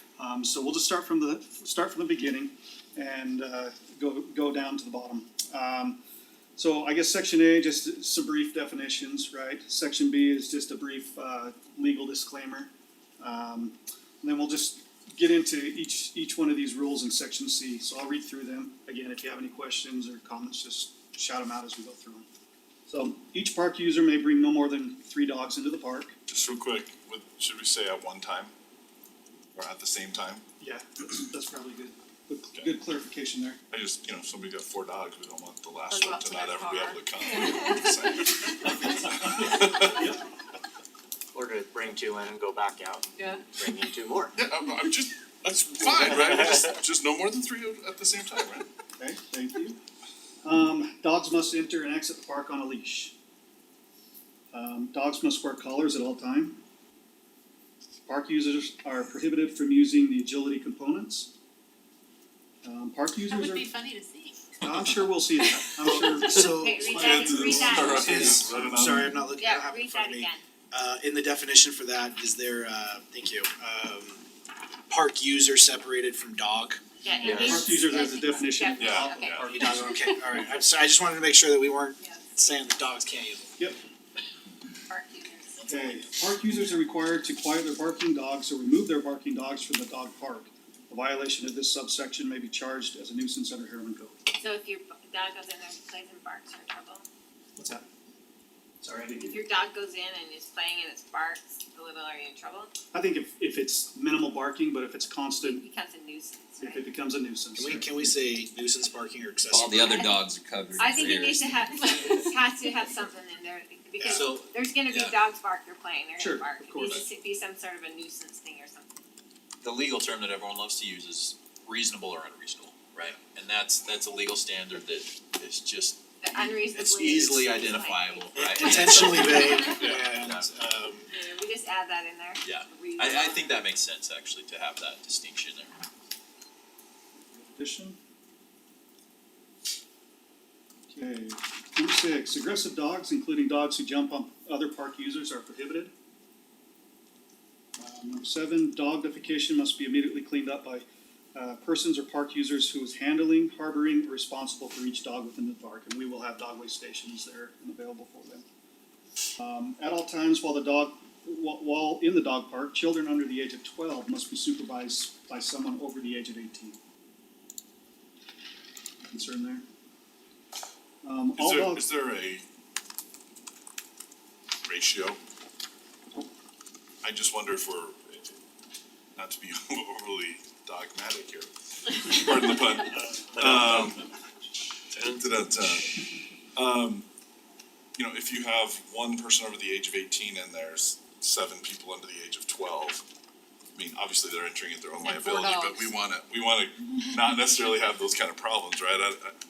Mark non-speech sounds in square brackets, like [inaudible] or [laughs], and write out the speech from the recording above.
Um, So we'll just start from the, start from the beginning and uh, go, go down to the bottom. Um, So I guess section A, just some brief definitions, right? Section B is just a brief uh, legal disclaimer. Um, and then we'll just get into each, each one of these rules in section C, so I'll read through them. Again, if you have any questions or comments, just shout them out as we go through them. So each park user may bring no more than three dogs into the park. Just real quick, what, should we say at one time? Or at the same time? Yeah, that's, that's probably good, good, good clarification there. I just, you know, if somebody got four dogs, we don't want the last Or one go to not out to ever their be able to come. [laughs] Or to bring two in and go back out Yeah, and bring in two more. Yeah, I'm, I'm just, that's fine, right? Just, just no more than three at the same time, right? Okay, thank you. Um, dogs must enter and exit the park on a leash. Um, dogs must wear collars at all time. Park users are prohibited from using the agility components. Um, park that users would are, be funny to see. [laughs] I'm sure we'll see that, I'm [laughs] sure. [laughs] So, Okay, read my- that, read that. is- Right. I'm sorry, I'm not looking, I don't Yeah, have it in read front that of me. again. Uh, in the definition for that, is there, uh, thank you, um, park user separated from dog? Yeah, Yeah. it needs. Park users as a it- definition of yeah, dog, okay. yeah. Or dog, okay, alright, I'm sorry, I just wanted to make sure that we weren't saying that dogs can't use them. Park users. Okay, park users are required to quiet their barking dogs or remove their barking dogs from the dog park. A violation of this subsection may be charged as a nuisance under Harriman Code. So if your b- dog goes in there and plays and barks, you're in trouble. What's that? Sorry, I didn't. If your dog goes in and is playing and it's barks, a little, are you in trouble? I think if, if it's minimal barking, but if it's It constant, becomes a nuisance, if it right? becomes a nuisance. Can we, can we say nuisance barking or excessive? All the other dogs are covered. I think it Here. needs to have, [laughs] has to have something in there, because So, there's gonna be Yeah. dogs bark, they're playing, Sure, they're gonna bark. of course. It needs to be some sort of a nuisance thing or something. the legal term that everyone loves to use is reasonable or unreasonable, right? And that's that's a legal standard that is just The unreasonably. it's easily identifiable, right? And so- intentionally [laughs] vague Yeah. and, um, Yeah, we just add that in there. Yeah. I I Reasonable. think that makes sense actually to have that distinction there. Addition? Okay, number six, aggressive dogs, including dogs who jump on other park users are prohibited. Um, Number seven, dog defecation must be immediately cleaned up by, uh, persons or park users who is handling, harboring, or responsible for each dog within the park, and we will have dog waste stations there and available for them. Um, at all times while the dog, wh- while in the dog park, children under the age of twelve must be supervised by someone over the age of eighteen concern there. Um, Is all there, dogs, is there a ratio? I just wonder if we're, not to be [laughs] overly dogmatic here, pardon the pun. Um, da-da-da. Um, you know, if you have one person over the age of eighteen and there's seven people under the age of twelve, I mean, obviously they're entering at their own And four liability, but dogs. we wanna, we wanna not necessarily have those kind of problems, right? I, I,